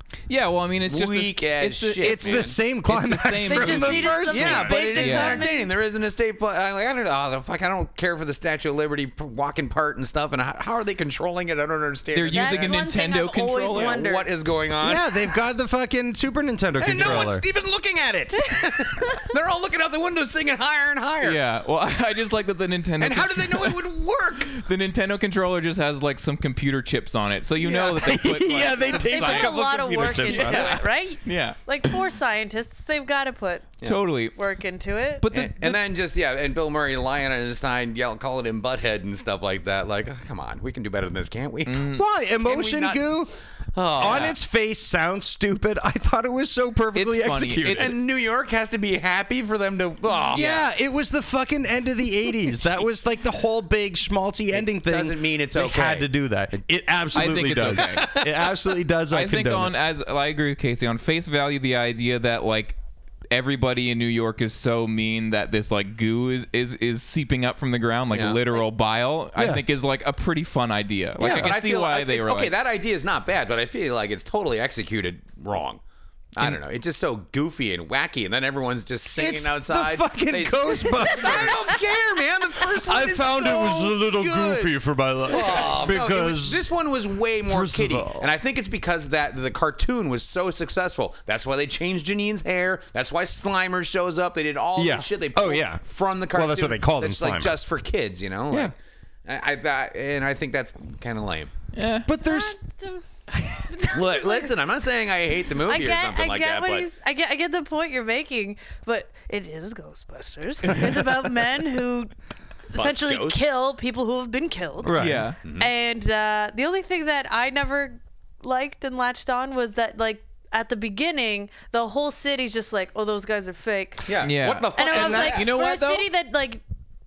Yeah, well, I mean, it's just a- Weak as it's a- shit, it's the man. same climax same from movie. They the just needed first. something one. Yeah, Yeah, but big it is design. entertaining. There is an estate plan. I- Like I don't know. Oh, the fuck, I don't care for the Statue of Liberty p- walking part and stuff. And how, how are they controlling it? I don't understand. They're It. using that's a one thing Nintendo I've always controller? wondered. what is going on? Yeah, they've got the fucking Super Nintendo and no controller. one's even looking at it. They're all looking out the window, singing higher and higher. Yeah, well, I just like that the Nintendo. And how did they know it would work? the Nintendo controller just has like some computer chips on it, so you know Yeah. that they put. Like, yeah, they they take put a couple lot of computer work chips into out. it, right? Yeah. Like for scientists, they've got to put totally. work into it. But the, And, Eh, and then just yeah, and Bill Murray lying on his side, yell, calling him butthead and stuff like that. Like, oh, come on, we can do better than this, can't Hmm. we? Oh, Why emotion not- goo? Mm. on its face sounds stupid. I thought it was so perfectly It's funny. executed. It- And New York has to be happy for them to. Oh, yeah, it was the fucking end of the '80s. that was like the whole big schmaltzy ending thing. doesn't mean it's they okay. Had to do that. It absolutely it's does. okay. It absolutely does. I, I think condone on it. as I agree with Casey on face value, the idea that like everybody in New York is so mean that this like goo is is is seeping up from the ground like Yeah. literal bile. I Yeah. think is like a pretty fun idea. Like I but can see feel why like- they were okay. like, that idea is not bad, but I feel like it's totally executed wrong. I don't know. It's just so goofy and wacky, and then everyone's just singing It's outside. the fucking They- I Ghostbusters. don't care, man. The first one I is found it so was a little good. goofy for my life Oh, no, it was- because this one was way more First of kiddie, all- and I think it's because that the cartoon was so successful. That's why they changed Janine's hair. That's why Slimer shows up. They did all Yeah. the shit they Oh, pulled yeah. from the Well, cartoon. that's what they called him, It's Slimer. like just for kids, you know. Like, I, I thought, and I think that's kind of lame. but there's Look, listen, I'm not saying I hate the movie I or get, something I like get that, what but he's, I get, I get the point you're making, but it is Ghostbusters. it's about men who essentially ghosts. kill people who have been killed. right. yeah, And uh, the only thing that I never liked and latched on was that, like, at the beginning, the whole city's just like, "Oh, those guys are fake." yeah. Yeah. what the fuck? And I is was that? like, You know for what, a though? city that like,